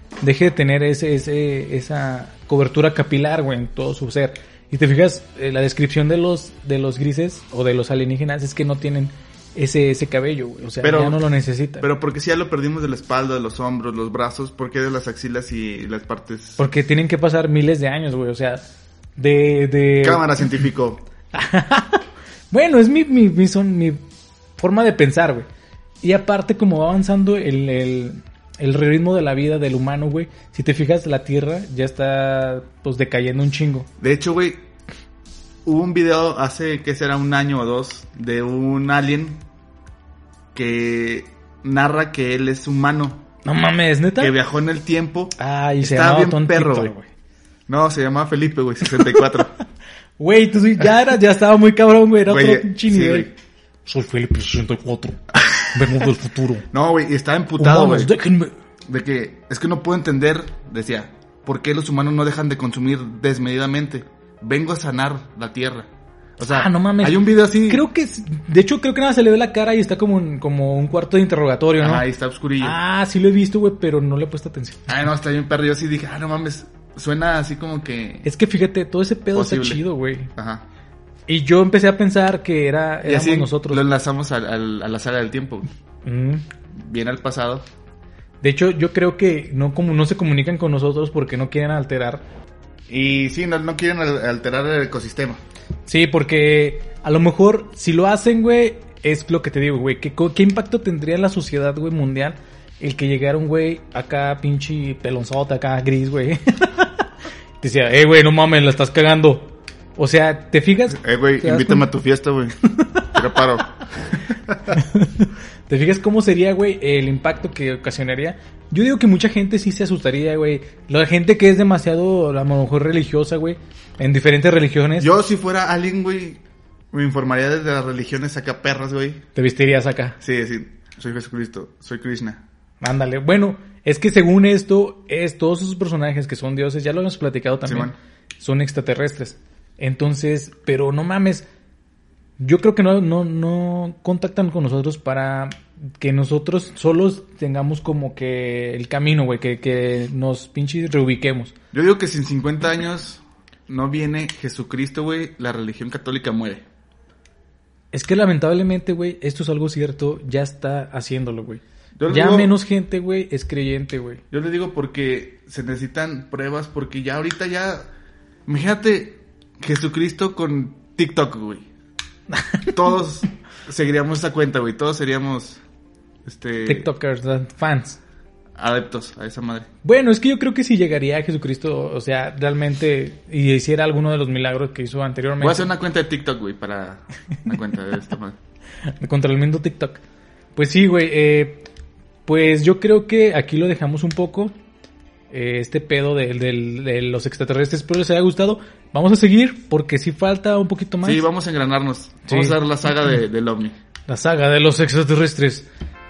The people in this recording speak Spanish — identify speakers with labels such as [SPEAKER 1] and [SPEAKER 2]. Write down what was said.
[SPEAKER 1] deje de tener ese, ese, esa cobertura capilar, güey, en todo su ser. Y te fijas, eh, la descripción de los, de los grises o de los alienígenas es que no tienen ese, ese cabello, güey. O sea,
[SPEAKER 2] Pero-
[SPEAKER 1] ya no lo necesitan.
[SPEAKER 2] Pero porque si ya lo perdimos de la espalda, de los hombros, los brazos, ¿por qué de las axilas y las partes?
[SPEAKER 1] porque tienen que pasar miles de años, güey. O sea, de, de...
[SPEAKER 2] Cámara científico.
[SPEAKER 1] Bueno, es mi, mi, mi son- mi forma de pensar, güey. Y aparte, como va avanzando el, el, el ritmo de la vida del humano, güey. Si te fijas, la Tierra ya está, pues, decayendo un chingo.
[SPEAKER 2] De hecho, güey, hubo un video hace, que será? Un año o dos, de un alien que narra que él es humano,
[SPEAKER 1] No mames, ¿neta?
[SPEAKER 2] que viajó en el tiempo.
[SPEAKER 1] Ah, y se
[SPEAKER 2] Está
[SPEAKER 1] llamaba
[SPEAKER 2] bien
[SPEAKER 1] Tom
[SPEAKER 2] perro,
[SPEAKER 1] Tito,
[SPEAKER 2] güey. No, se llamaba Felipe, güey, 64.
[SPEAKER 1] Güey, tú sí- ya, era, ya estaba muy cabrón, güey. Era
[SPEAKER 2] Güey,
[SPEAKER 1] otro pinche
[SPEAKER 2] sí,
[SPEAKER 1] nivel.
[SPEAKER 2] güey.
[SPEAKER 1] Soy Felipe 64. Vengo del futuro.
[SPEAKER 2] No, güey, y estaba emputado, güey.
[SPEAKER 1] Humanos, déjenme.
[SPEAKER 2] De que es que no puedo entender, decía, por qué los humanos no dejan de consumir desmedidamente. Vengo a sanar la tierra. O sea,
[SPEAKER 1] Ah, no mames.
[SPEAKER 2] hay un video así.
[SPEAKER 1] Creo que, es- de hecho, creo que nada se le ve la cara y está como un, como un cuarto de interrogatorio, ¿no?
[SPEAKER 2] Ajá, ahí está obscurillo. Ah.
[SPEAKER 1] Ah, sí lo he visto, güey, pero no le he puesto atención.
[SPEAKER 2] no, está bien perro. Yo sí dije, ah, no mames. Suena así como que.
[SPEAKER 1] Es que fíjate, todo ese pedo
[SPEAKER 2] Posible.
[SPEAKER 1] está chido, güey.
[SPEAKER 2] Ajá.
[SPEAKER 1] Y yo empecé a pensar que era,
[SPEAKER 2] Y
[SPEAKER 1] éramos
[SPEAKER 2] así
[SPEAKER 1] nosotros.
[SPEAKER 2] lo enlazamos al- al- a la sala del tiempo.
[SPEAKER 1] Mm.
[SPEAKER 2] Viene al pasado.
[SPEAKER 1] De hecho, yo creo que no, como, no se comunican con nosotros porque no quieren alterar.
[SPEAKER 2] Y sí, no, no quieren al- alterar el ecosistema.
[SPEAKER 1] Sí, porque a lo mejor si lo hacen, güey, es lo que te digo, güey. ¿Qué, co- qué impacto tendría en la sociedad, güey, mundial? El que llegara un güey acá, pinche pelonzota, acá, gris, güey. Decía, eh, güey, no mames, la estás cagando. O sea, ¿te fijas?
[SPEAKER 2] Eh, güey,
[SPEAKER 1] ¿Te das
[SPEAKER 2] invítame
[SPEAKER 1] cuenta?
[SPEAKER 2] a tu fiesta, güey. Pero paro.
[SPEAKER 1] ¿Te fijas cómo sería, güey, el impacto que ocasionaría? Yo digo que mucha gente sí se asustaría, güey. La gente que es demasiado, a lo mejor, religiosa, güey, en diferentes religiones,
[SPEAKER 2] Yo, si fuera alguien, güey, me informaría desde las religiones acá perras, güey.
[SPEAKER 1] te vestirías acá.
[SPEAKER 2] Sí, sí, soy Jesucristo, soy Krishna.
[SPEAKER 1] Ándale. Bueno, es que según esto, es todos esos personajes que son dioses, ya lo hemos platicado también,
[SPEAKER 2] Simón.
[SPEAKER 1] son extraterrestres. Entonces, pero no mames. Yo creo que no, no, no contactan con nosotros para que nosotros solos tengamos como que el camino, güey, que, que nos pinches reubiquemos.
[SPEAKER 2] Yo digo que si en 50 años no viene Jesucristo, güey, la religión católica muere.
[SPEAKER 1] Es que lamentablemente, güey, esto es algo cierto, ya está haciéndolo, güey.
[SPEAKER 2] Yo
[SPEAKER 1] Ya
[SPEAKER 2] digo-
[SPEAKER 1] menos gente, güey, es creyente, güey.
[SPEAKER 2] Yo le digo porque se necesitan pruebas, porque ya ahorita ya... Imagínate Jesucristo con TikTok, güey. Todos seguiríamos esa cuenta, güey. Todos seríamos... Este...
[SPEAKER 1] TikTokers, fans.
[SPEAKER 2] Adeptos a esa madre.
[SPEAKER 1] Bueno, es que yo creo que si llegaría a Jesucristo, o sea, realmente, y hiciera alguno de los milagros que hizo
[SPEAKER 2] Voy a
[SPEAKER 1] anteriormente
[SPEAKER 2] hacer una cuenta de TikTok, güey, para... Una cuenta de esta madre.
[SPEAKER 1] contra el mundo TikTok. Pues sí, güey. eh, pues yo creo que aquí lo dejamos un poco. eh, este pedo del- del- de, los extraterrestres. Espero les haya gustado. Vamos a seguir porque sí falta un poquito más.
[SPEAKER 2] Sí, vamos a engranarnos. Vamos
[SPEAKER 1] Sí.
[SPEAKER 2] a ver la saga de, del ovni.
[SPEAKER 1] La saga de los extraterrestres.